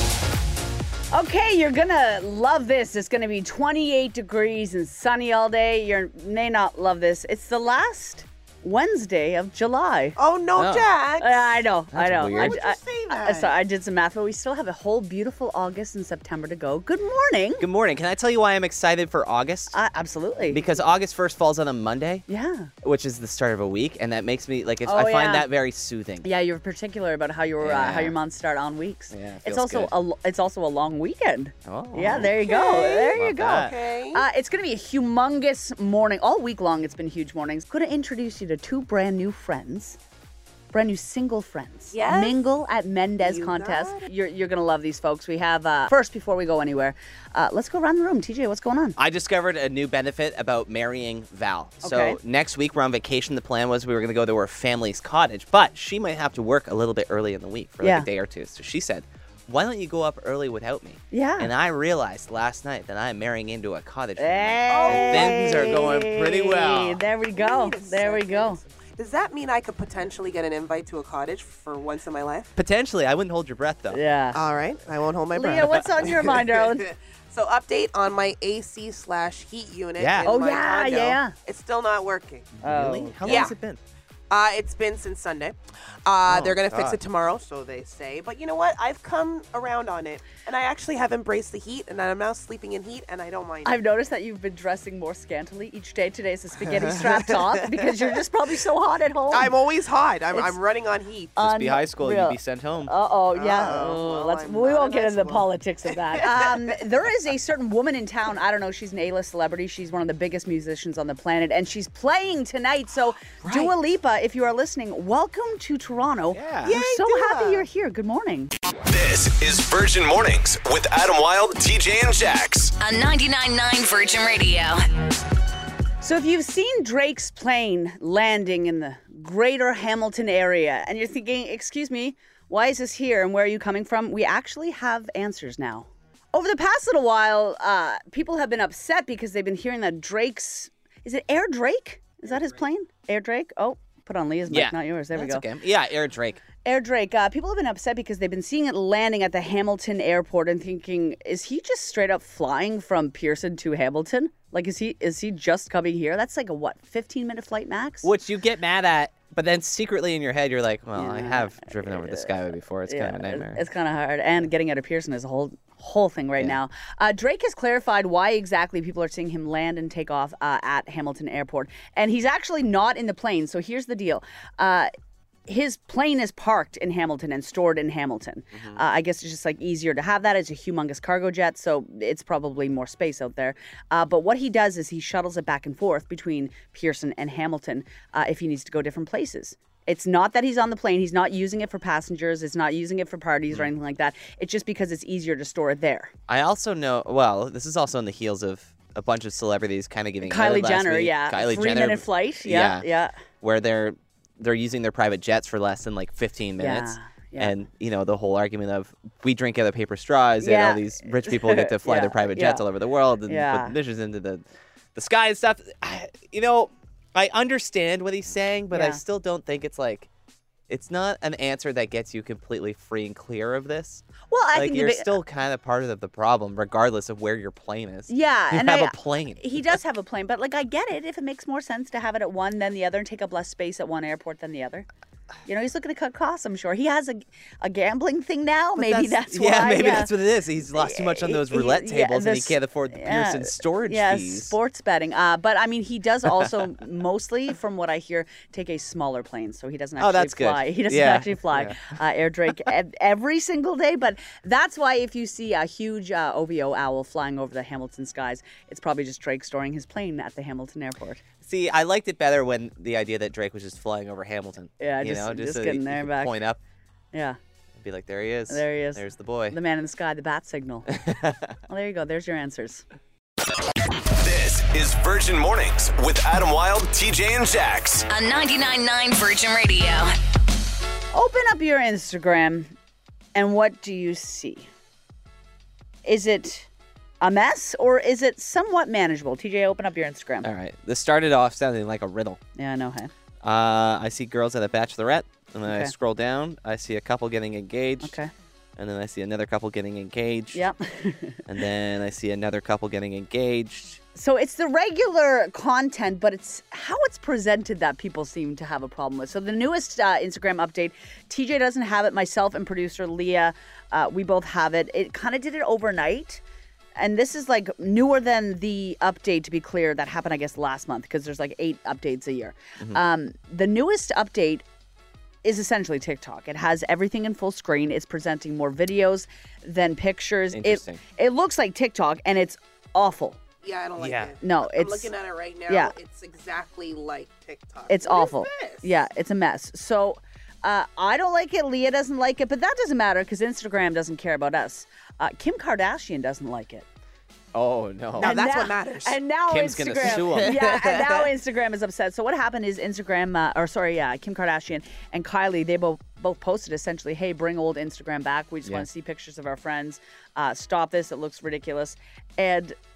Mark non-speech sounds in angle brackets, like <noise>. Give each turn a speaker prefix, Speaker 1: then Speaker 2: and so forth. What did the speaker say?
Speaker 1: Okay, you're gonna love this. It's gonna be 28 degrees and sunny all day. You may not love this. It's the last Wednesday of July.
Speaker 2: Oh no,
Speaker 3: No.
Speaker 2: Jack.
Speaker 1: Uh, I know, I know.
Speaker 3: weird.
Speaker 1: I,
Speaker 3: Why would
Speaker 2: you say that?
Speaker 1: I- so I did some math, but we still have a whole beautiful August and September to go. Good morning.
Speaker 4: Good morning. Can I tell you why I'm excited for August?
Speaker 1: Uh, absolutely.
Speaker 4: Because August 1st falls on a Monday,
Speaker 1: yeah,
Speaker 4: which is the start of a week, and that makes me like it's,
Speaker 1: Oh,
Speaker 4: I find
Speaker 1: yeah.
Speaker 4: that very soothing.
Speaker 1: yeah. You're particular about how your uh,
Speaker 4: Yeah.
Speaker 1: how your months start on weeks.
Speaker 4: Yeah, it
Speaker 1: it's
Speaker 4: feels
Speaker 1: also
Speaker 4: good.
Speaker 1: a lo- it's also a long weekend.
Speaker 4: Oh.
Speaker 1: yeah, there you go. There you
Speaker 4: Love
Speaker 1: go.
Speaker 4: that.
Speaker 2: Okay.
Speaker 1: Uh, it's going to be a humongous morning. All week long, it's been huge mornings. Going to introduce you to two brand new friends, brand new single friends.
Speaker 2: Yes.
Speaker 1: Mingle at Mendez
Speaker 2: You
Speaker 1: contest.
Speaker 2: got
Speaker 1: You're, you're going to love these folks. We have, uh, first, before we go anywhere, uh, let's go around the room. TJ, what's going on?
Speaker 4: I discovered a new benefit about marrying Val.
Speaker 1: Okay.
Speaker 4: So next week we're on vacation. The plan was we were going to go to her family's cottage, but she might have to work a little bit early in the week for like
Speaker 1: Yeah.
Speaker 4: a day or two. So she said, "Why don't you go up early without me?"
Speaker 1: Yeah.
Speaker 4: And I realized last night that I am marrying into a cottage. for the night.
Speaker 1: Hey.
Speaker 4: things are going pretty well.
Speaker 1: There we go.
Speaker 2: Wait a
Speaker 1: There we
Speaker 2: second.
Speaker 1: go.
Speaker 2: Does that mean I could potentially get an invite to a cottage for once in my life?
Speaker 4: Potentially, I wouldn't hold your breath though.
Speaker 1: Yeah.
Speaker 2: All right, I won't hold my breath.
Speaker 1: Leah, what's
Speaker 2: <laughs>
Speaker 1: on your mind, darling?
Speaker 2: So update on my AC slash heat unit.
Speaker 4: Yeah.
Speaker 2: in
Speaker 1: Oh,
Speaker 2: my
Speaker 1: yeah,
Speaker 2: condo.
Speaker 1: yeah, yeah.
Speaker 2: It's still not working.
Speaker 4: Really?
Speaker 1: Oh.
Speaker 4: How long
Speaker 2: Yeah.
Speaker 4: has it been?
Speaker 2: Uh, it's been since Sunday. Uh,
Speaker 4: Oh,
Speaker 2: they're gonna fix
Speaker 4: God.
Speaker 2: it tomorrow, so they say. But you know what? I've come around on it, and I actually have embraced the heat, and I'm now sleeping in heat, and I don't mind. it.
Speaker 1: I've noticed that you've been dressing more scantily each day. Today is
Speaker 4: <laughs>
Speaker 1: a spaghetti strap top because you're just probably so hot at home.
Speaker 2: I'm always hot. I'm,
Speaker 1: It's-
Speaker 2: I'm running on heat.
Speaker 4: Just be high school,
Speaker 1: Unreal.
Speaker 4: you'd be sent home.
Speaker 1: Uh oh, yeah.
Speaker 2: Uh-oh. Well,
Speaker 1: Let's.
Speaker 2: I'm
Speaker 1: we
Speaker 2: not a
Speaker 1: won't get
Speaker 2: nice
Speaker 1: into the
Speaker 2: one.
Speaker 1: politics of that. <laughs> Um, there is a certain woman in town. I don't know. She's an A-list celebrity. She's one of the biggest musicians on the planet, and she's playing tonight. So, Dua Lipa, if you are listening, welcome to Toronto.
Speaker 4: Yeah.
Speaker 1: We're
Speaker 2: Yay,
Speaker 1: so
Speaker 2: Dua.
Speaker 1: happy you're here. Good morning.
Speaker 5: This is Virgin Mornings with Adam Wilde, TJ, and Jax.
Speaker 6: On 99.9 Virgin Radio.
Speaker 1: So, if you've seen Drake's plane landing in the greater Hamilton area, and you're thinking, "Excuse me, why is this here, and where are you coming from?" We actually have answers now. Over the past little while, uh, people have been upset because they've been hearing that Drake's is it Air Drake? Is that his plane? Air Drake? Oh, put on Leah's mic,
Speaker 4: Yeah.
Speaker 1: not yours. There we
Speaker 4: That's
Speaker 1: go.
Speaker 4: okay. Yeah, Air Drake.
Speaker 1: Air Drake, uh, people have been upset because they've been seeing it landing at the Hamilton airport and thinking, is he just straight up flying from Pearson to Hamilton? Like, is he is he just coming here? That's like a what, fifteen minute flight max?
Speaker 4: Which you get mad at, but then secretly in your head you're like, well, I have driven over the skyway before. It's kind of a nightmare.
Speaker 1: It's kind of hard, and getting out of Pearson is a whole whole thing right now. Uh, Drake has clarified why exactly people are seeing him land and take off uh, at Hamilton Airport, and he's actually not in the plane. So here's the deal. Uh, his plane is parked in Hamilton and stored in Hamilton.
Speaker 4: Mm-hmm.
Speaker 1: Uh, I guess it's just like easier to have that. It's a humongous cargo jet, so it's probably more space out there. Uh, but what he does is he shuttles it back and forth between Pearson and Hamilton uh, if he needs to go different places. It's not that he's on the plane. He's not using it for passengers. It's not using it for parties
Speaker 4: Mm-hmm.
Speaker 1: or anything like that. It's just because it's easier to store it there.
Speaker 4: I also know. Well, this is also on the heels of a bunch of celebrities kind of giving
Speaker 1: Kylie
Speaker 4: last
Speaker 1: Jenner,
Speaker 4: week.
Speaker 1: yeah.
Speaker 4: Kylie
Speaker 1: Three
Speaker 4: Jenner
Speaker 1: minute flight. Yeah. Yeah.
Speaker 4: where they're they're using their private jets for less than like 15 minutes.
Speaker 1: Yeah, yeah.
Speaker 4: And you know the whole argument of we drink out of paper straws, and
Speaker 1: Yeah.
Speaker 4: all these
Speaker 1: <laughs>
Speaker 4: rich people get to fly
Speaker 1: Yeah,
Speaker 4: their private jets
Speaker 1: yeah.
Speaker 4: all over the world and
Speaker 1: Yeah.
Speaker 4: put measures into the the sky and stuff. I, you know, I understand what he's saying, but
Speaker 1: Yeah.
Speaker 4: I still don't think it's like it's not an answer that gets you completely free and clear of this.
Speaker 1: Well, I
Speaker 4: like
Speaker 1: think the
Speaker 4: you're
Speaker 1: big-
Speaker 4: still kind of part of the, the problem, regardless of where your plane is.
Speaker 1: Yeah,
Speaker 4: you
Speaker 1: and
Speaker 4: have
Speaker 1: I-
Speaker 4: a plane. <laughs>
Speaker 1: He does have a plane, but like I get it if it makes more sense to have it at one than the other and take up less space at one airport than the other. You know, he's looking to cut costs, I'm sure. He has a, a gambling thing now.
Speaker 4: But
Speaker 1: maybe that's, why.
Speaker 4: yeah, maybe that's what it is. He's lost too much on
Speaker 1: He-
Speaker 4: those
Speaker 1: he-
Speaker 4: roulette
Speaker 1: yeah,
Speaker 4: tables, and he
Speaker 1: this-
Speaker 4: can't afford the Pearson storage
Speaker 1: yeah,
Speaker 4: fees.
Speaker 1: sports betting. Uh, but I mean,
Speaker 4: <laughs>
Speaker 1: he does also mostly, from what I hear, take a smaller plane, so he doesn't actually
Speaker 4: Oh, that's good.
Speaker 1: fly. <laughs> He doesn't
Speaker 4: Yeah,
Speaker 1: actually fly uh,
Speaker 4: <laughs>
Speaker 1: air Drake ev- every single day. But that's why if you see a huge uh, OVO owl flying over the Hamilton skies, it's probably just Drake storing his plane at the Hamilton airport.
Speaker 4: See, I liked it better when the idea that Drake was just flying over Hamilton.
Speaker 1: Yeah,
Speaker 4: you
Speaker 1: just-
Speaker 4: know, just,
Speaker 1: just
Speaker 4: so
Speaker 1: getting
Speaker 4: you
Speaker 1: there
Speaker 4: could
Speaker 1: back.
Speaker 4: Point up
Speaker 1: Yeah,
Speaker 4: and be like, there he is.
Speaker 1: There he is.
Speaker 4: There's the boy.
Speaker 1: the man in the sky, the
Speaker 4: <laughs>
Speaker 1: bat signal. well, there you go. There's your answers.
Speaker 5: This is Virgin Mornings with Adam Wilde, TJ, and Jax.
Speaker 6: On 99.9 Virgin Radio.
Speaker 1: Open up your Instagram And what do you see? Is it a mess or is it somewhat manageable? TJ, open up your Instagram.
Speaker 4: All right. This started off sounding like a riddle.
Speaker 1: Yeah, I know, hey.
Speaker 4: Uh, I see girls at a bachelorette, and then I
Speaker 1: Okay.
Speaker 4: scroll down. I see a couple getting engaged.
Speaker 1: Okay.
Speaker 4: And then I see another couple getting engaged.
Speaker 1: Yep. <laughs>
Speaker 4: And then I see another couple getting engaged.
Speaker 1: so it's the regular content, but it's how it's presented that people seem to have a problem with. So the newest uh, Instagram update, TJ doesn't have it. Myself and producer Leah, uh, we both have it. It kind of did it overnight. And this is like newer than the update, to be clear, that happened, I guess, last month, because there's like eight updates a year. Um, the newest update is essentially TikTok. It has everything in full screen. It's presenting more videos than pictures. It
Speaker 4: Interesting.
Speaker 1: it looks like TikTok and it's awful.
Speaker 2: Yeah, I don't like
Speaker 4: Yeah.
Speaker 2: it.
Speaker 1: No,
Speaker 2: I'm
Speaker 1: it's-
Speaker 2: looking at it right now.
Speaker 1: yeah.
Speaker 2: It's exactly like TikTok.
Speaker 1: It's
Speaker 2: What is
Speaker 1: awful.
Speaker 2: this?
Speaker 1: Yeah, it's a mess. So uh, I don't like it. Leah doesn't like it, but that doesn't matter because Instagram doesn't care about us. Uh, Kim Kardashian doesn't like it.
Speaker 4: Oh, no.
Speaker 2: Now that's what matters.
Speaker 1: And now
Speaker 4: Kim's gonna
Speaker 1: Instagram,
Speaker 4: sue 'em.
Speaker 1: yeah, and
Speaker 2: <laughs>
Speaker 1: now Instagram is upset. So what happened is Instagram, uh, or sorry, yeah, Kim Kardashian and Kylie, they both both posted essentially, "Hey, bring old Instagram back. We just
Speaker 4: Yeah.
Speaker 1: want to see pictures of our friends. Uh, stop this. It looks ridiculous." And